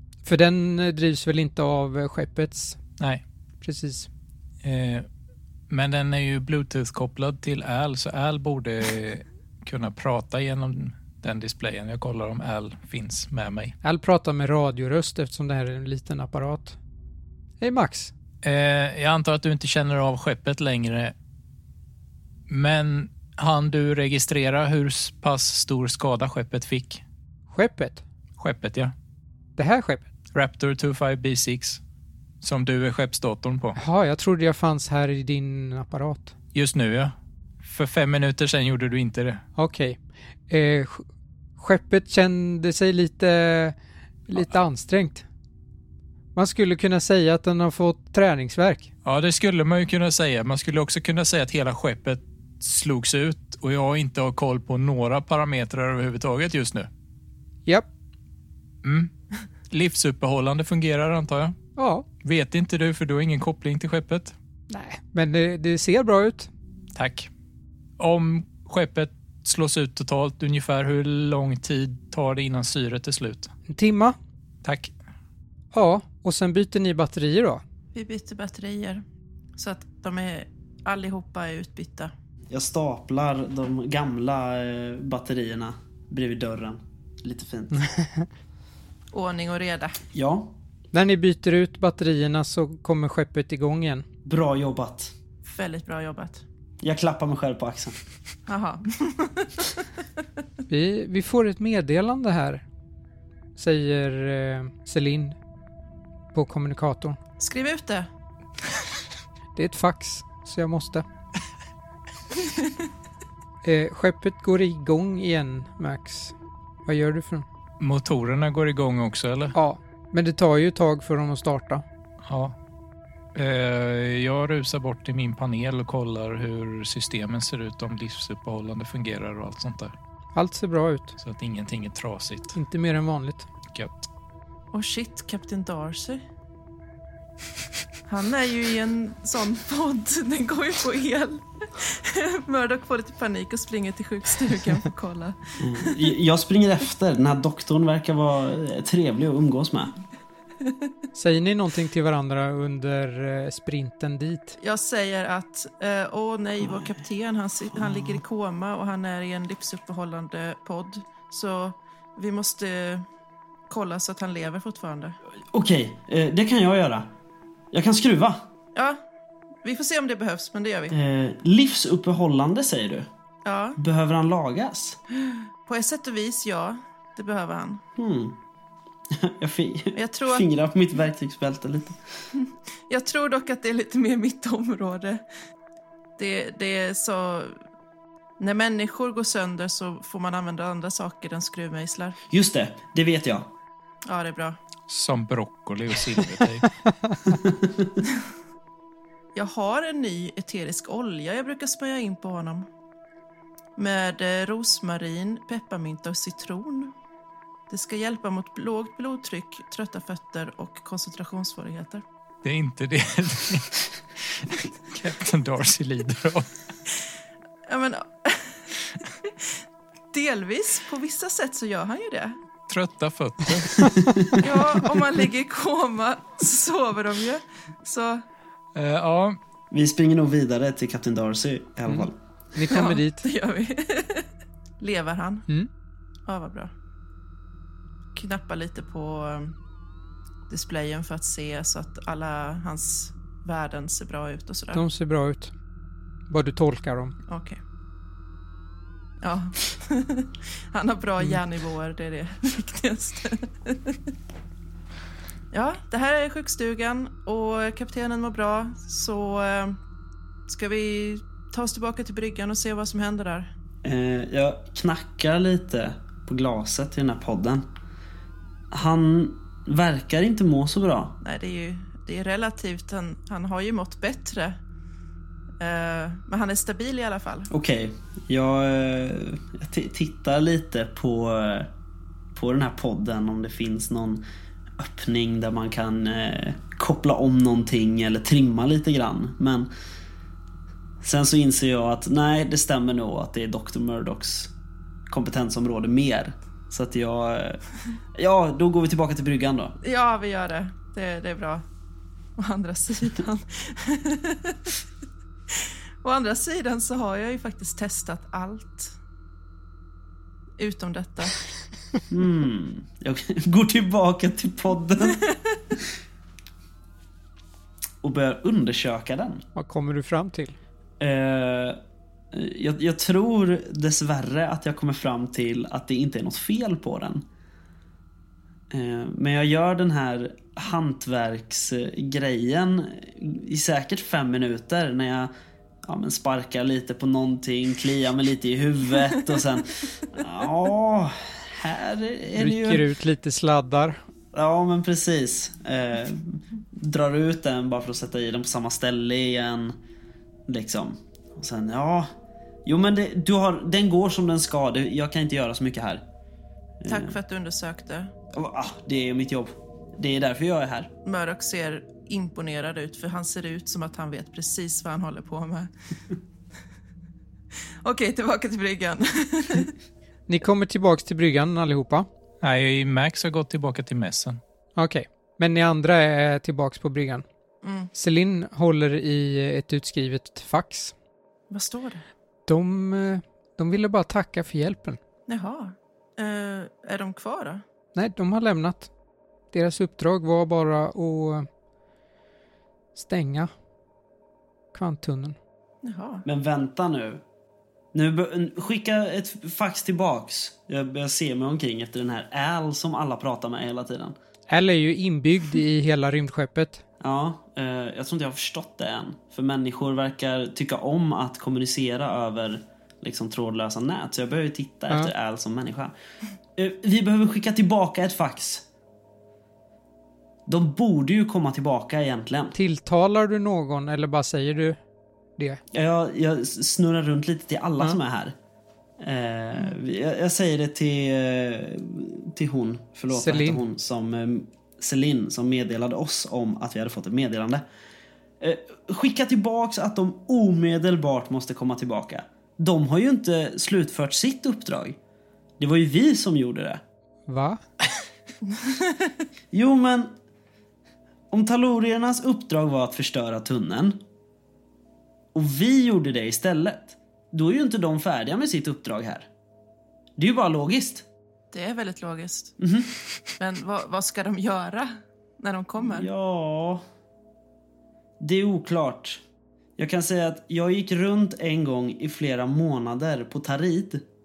För den eh, drivs väl inte av eh, skeppets? Nej, Precis. eh, men den är ju bluetooth-kopplad till Al, så Al borde kunna prata genom den displayen. Jag kollar om Al finns med mig. Al pratar med radioröst eftersom det här är en liten apparat. Hej Max! Eh, jag antar att du inte känner av skeppet längre. Men han du registrera hur s- pass stor skada skeppet fick? Skeppet? Skeppet, ja. Det här skeppet? Raptor 25B6. Som du är skeppsdatorn på. Jaha, jag trodde jag fanns här i din apparat. Just nu, ja. För fem minuter sedan gjorde du inte det. Okej. Eh, sk- skeppet kände sig lite, lite ansträngt. Man skulle kunna säga att den har fått träningsverk. Ja, det skulle man ju kunna säga. Man skulle också kunna säga att hela skeppet slogs ut och jag inte har koll på några parametrar överhuvudtaget just nu. Japp. Mm. Livsuppehållande fungerar antar jag. Ja. Vet inte du för du har ingen koppling till skeppet. Nej. Men det, det ser bra ut. Tack. Om skeppet slås ut totalt, ungefär hur lång tid tar det innan syret är slut? En timma. Tack. Ja. Och sen byter ni batterier då? Vi byter batterier så att de är allihopa är utbytta. Jag staplar de gamla eh, batterierna bredvid dörren. Lite fint. Ordning och reda. Ja, När ni byter ut batterierna så kommer skeppet igång igen. bra jobbat. Väldigt bra jobbat. Jag klappar mig själv på axeln. Jaha. Vi, vi får ett meddelande här. Säger eh, Celine på kommunikatorn. Skriv ut det. Det är ett fax, så jag måste. eh, skeppet går igång igen, Max. Vad gör du för dem? Motorerna går igång också, eller? Ja, men det tar ju ett tag för dem att starta. Ja. Eh, Jag rusar bort till min panel och kollar hur systemen ser ut, om livsuppehållande fungerar och allt sånt där. Allt ser bra ut. Så att ingenting är trasigt. Inte mer än vanligt. Gött. Och Oh, shit, Kapten Darcy. Han är ju i en sån podd. Den går ju på el. Murdoch får lite panik och springer till sjukstugan för att kolla. J- Jag springer efter. Den här doktorn verkar vara eh, trevlig att umgås med. Säger ni någonting till varandra under eh, sprinten dit? Jag säger att, eh, åh nej, vår kapten, han, si- han ligger i koma och han är i en livsuppehållande podd. Så vi måste eh, kolla så att han lever fortfarande. Okej, eh, det kan jag göra. Jag kan skruva. Ja, vi får se om det behövs, men det gör vi. Eh, livsuppehållande säger du. Ja, Behöver han lagas? på ett sätt och vis, ja. Det behöver han. Hmm. Jag fick Jag tror att- fingrar på mitt verktygsbälte lite. Jag tror dock att det är lite mer mitt område. Det, det är så... När människor går sönder så får man använda andra saker än skruvmejslar. Just det, det vet jag. Ja, det är bra. Som broccoli och silvertejp. Jag har en ny eterisk olja jag brukar smörja in på honom. Med eh, rosmarin, pepparmynta och citron. Det ska hjälpa mot lågt blodtryck, trötta fötter och koncentrationssvårigheter. Det är inte det Captain Darcy lider av. Ja, men... Delvis. På vissa sätt så gör han ju det. Trötta fötter. Ja, om man ligger i koma så sover de ju. Så Eh, Ja, Vi springer nog vidare till Kapten Darcy i alla fall. Ni kommer ja, dit. det gör vi. Lever han? Mm. Ja, vad bra. Knappa lite på um, displayen för att se så att alla hans värden ser bra ut och sådär. De ser bra ut. Vad du tolkar dem. Okej. Ja. Han har bra järnnivåer, det är det viktigaste. Ja, det här är sjukstugan och kaptenen mår bra så eh, ska vi ta oss tillbaka till bryggan och se vad som händer där. Eh, jag knackar lite på glaset i den här podden. Han verkar inte må så bra. Nej, det är ju det är relativt. Han, han har ju mått bättre. Eh, men han är stabil i alla fall. Okej, jag, eh, jag ti- tittar lite på, eh, på den här podden om det finns någon öppning där man kan eh, koppla om någonting eller trimma lite grann. Men sen så inser jag att nej, det stämmer nog att det är Dr. Murdocks kompetensområde mer. Så att jag... eh, Ja, då går vi tillbaka till bryggan då. Ja, vi gör det. Det, det är bra. Å andra sidan. Å andra sidan så har jag ju faktiskt testat allt. Utom detta. Mm. Jag går tillbaka till podden. Och börjar undersöka den. Vad kommer du fram till? Eh, jag, jag tror dessvärre att jag kommer fram till att det inte är något fel på den. Eh, men jag gör den här hantverksgrejen i säkert fem minuter när jag ja, men sparkar lite på någonting, kliar mig lite i huvudet och sen... Ja, här är det Rycker ju... ut lite sladdar. Ja, men precis. Eh, drar ut den bara för att sätta i den på samma ställe igen. Liksom. Och sen, ja. Jo, men det, du har, den går som den ska. Det, jag kan inte göra så mycket här. Tack för att du undersökte. Och, Ah, det är mitt jobb. Det är därför jag är här. Mörok ser imponerad ut för han ser ut som att han vet precis vad han håller på med. Okej, tillbaka till bryggan. Ni kommer tillbaks till bryggan allihopa. Nej, Max har gått tillbaka till mässen. Okej, men ni andra är tillbaks på bryggan. Celine håller i ett utskrivet fax. vad står det? De, eh, de ville bara tacka för hjälpen. Jaha. Eh, är de kvar då? Nej, de har lämnat. Deras uppdrag var bara att stänga kvanttunneln. Jaha. Men vänta nu. nu bör- skicka ett fax tillbaks. Jag, jag ser mig omkring efter den här Al som alla pratar med hela tiden. Al är ju inbyggd i hela rymdskeppet. Ja, eh, jag tror inte jag har förstått det än. För människor verkar tycka om att kommunicera över liksom, trådlösa nät. Så jag behöver ju titta Ja. efter Al som människa. Eh, vi behöver skicka tillbaka ett fax. De borde ju komma tillbaka egentligen. Tilltalar du någon eller bara säger du det? Jag, jag snurrar runt lite till alla som är här. Eh, jag, jag säger det till, eh, till hon, förlåt, vad hette Celine. hon som, eh, Celine som meddelade oss om att vi hade fått ett meddelande. Eh, skicka tillbaks att de omedelbart måste komma tillbaka. De har ju inte slutfört sitt uppdrag. Det var ju vi som gjorde det. Va? Jo, men om taloriernas uppdrag var att förstöra tunneln och vi gjorde det istället, då är ju inte de färdiga med sitt uppdrag här. Det är ju bara logiskt. Det är väldigt logiskt. Men vad, vad ska de göra när de kommer? Ja... Det är oklart. Jag kan säga att jag gick runt en gång i flera månader på Tarid